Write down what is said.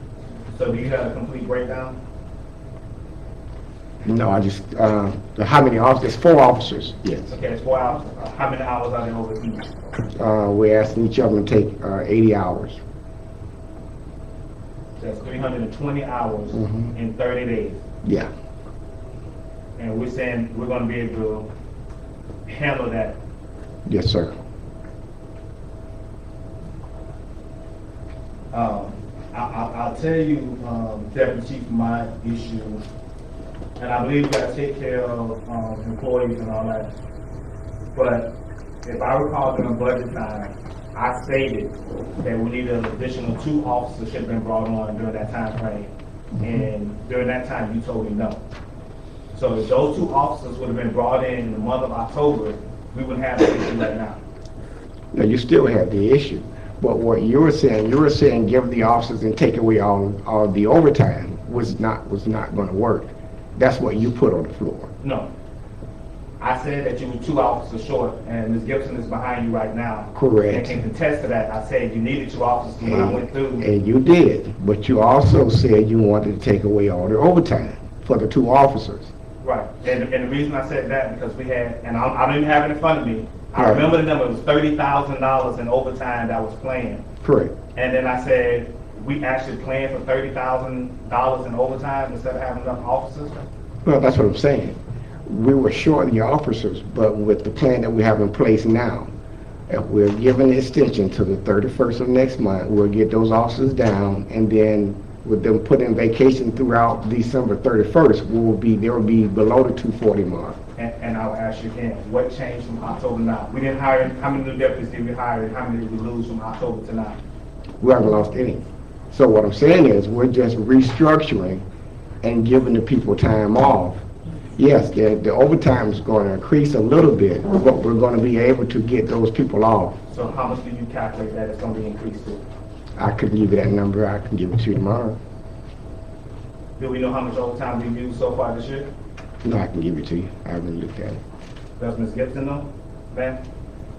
So do you have a complete breakdown? No, I just, uh, the- how many officers, four officers, yes. Okay, it's four hours, Uh, how many hours are they overseas? Uh, we're asking each of them to take, uh, eighty hours. That's three hundred and twenty hours Mhm. in thirty days. Yeah, And we're saying we're gonna be able to handle that. yes, sir. Um, I, I, I'll tell you, um, Deputy Chief, my issue, and I believe we gotta take care of, um, employees and all that. But if I recall during budget time, I stated that we need an additional two officers should have been brought on during that time frame. And during that time, you told me no. So if those two officers would have been brought in in the month of October, we wouldn't have this issue right now. Now, you still have the issue, but what you were saying, you were saying give the officers and take away all, all the overtime was not, was not gonna work. That's what you put on the floor. No. I said that you were two officers short, and Ms. Gibson is behind you right now. Correct. And can contest to that. I said you needed two officers when I went through. And you did, but you also said you wanted to take away all the overtime for the two officers. Right. And, and the reason I said that, because we had, and I, I don't even have it in front of me. I Right. remember the number, it was thirty thousand dollars in overtime that was planned. Correct. And then I said, we actually planned for thirty thousand dollars in overtime instead of having enough officers? Well, that's what I'm saying. We were short the officers, but with the plan that we have in place now, if we're given an extension to the 31st of next month, we'll get those officers down, and then with them put in vacation throughout December 31st, we will be, they will be below the 240 mark. And, and I'll ask you again, what changed from October to now? We didn't hire, how many new deputies did we hire, and how many did we lose from October to now? We haven't lost any. So what I'm saying is, we're just restructuring and giving the people time off. Yes, the the overtime is going to increase a little bit, but we're going to be able to get those people off. So how much do you calculate that it's gonna be increased to? I couldn't give you that number, I can give it to you tomorrow. Do we know how much overtime we've used so far this year? No, I can give it to you, I haven't looked at it. Does Ms. Gibson know? Ma'am?